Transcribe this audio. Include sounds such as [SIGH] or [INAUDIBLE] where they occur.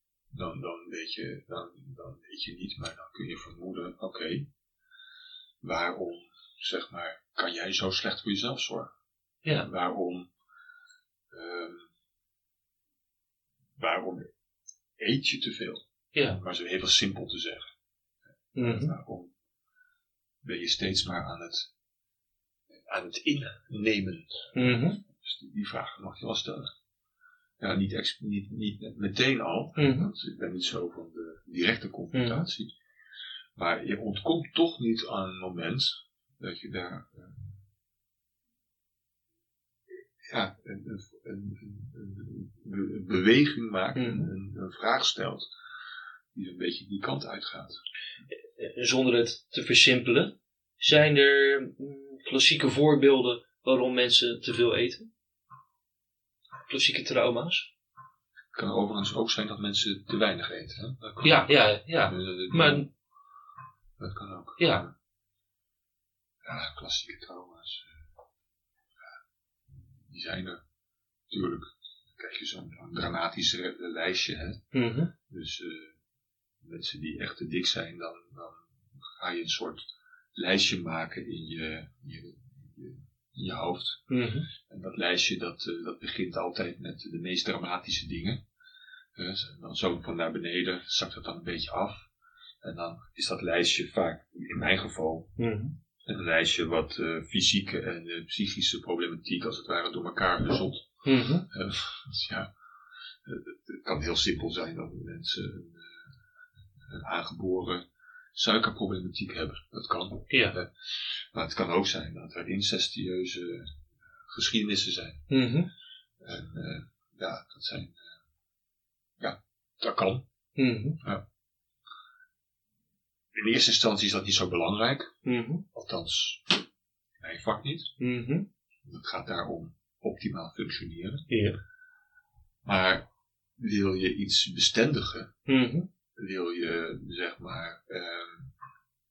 Dan, dan, weet je, dan, dan weet je niet, maar dan kun je vermoeden, oké, waarom, zeg maar, kan jij zo slecht voor jezelf zorgen? Ja. Waarom, ehm, waarom eet je te veel? Ja. Maar zo heel simpel te zeggen. Mhm. Waarom ben je steeds maar aan het, aan het innemen? Mhm. Dus die, die vraag mag je wel stellen. Ja, niet, niet, niet meteen al, Mhm. want ik ben niet zo van de directe confrontatie. Maar je ontkomt toch niet aan een moment dat je daar eh, ja, een, een, een, een- beweging maakt, Mhm. een vraag stelt, die een beetje die kant uitgaat. Zonder het te versimpelen, zijn er mm, klassieke voorbeelden waarom mensen te veel eten? Klassieke trauma's? Het kan overigens ook zijn dat mensen te weinig eten. Hè? Dat Ja, ja, ja. Dat- Maar Dat kan ook. Ja. Ja, klassieke trauma's. eh, die zijn er. Tuurlijk. Dan krijg je zo'n zo'n dramatisch re- lijstje. Hè? Mhm. Dus eh, mensen die echt te dik zijn, dan, dan ga je een soort lijstje maken in je, je, je, hoofd. Mhm. En dat lijstje dat, eh, dat begint altijd met de meest dramatische dingen. Eh, dan zo van naar beneden zakt het dan een beetje af. En dan is dat lijstje vaak, in mijn geval, Mhm. een lijstje wat eh, fysieke en psychische problematiek als het ware door elkaar. Mhm. Eh, dus [LAUGHS] ja, het, het kan heel simpel zijn dat mensen een, aangeboren suikerproblematiek hebben. Dat kan. Ja. Eh, maar het kan ook zijn dat er incestueuze eh, geschiedenissen zijn. Mhm. En eh, ja, dat zijn. ja, dat kan. Mhm. In eerste instantie is dat niet zo belangrijk. Mhm. Althans, mijn vak niet. Het gaat daarom optimaal functioneren. Ja. Maar wil je iets bestendigen. Wil je zeg maar ehm,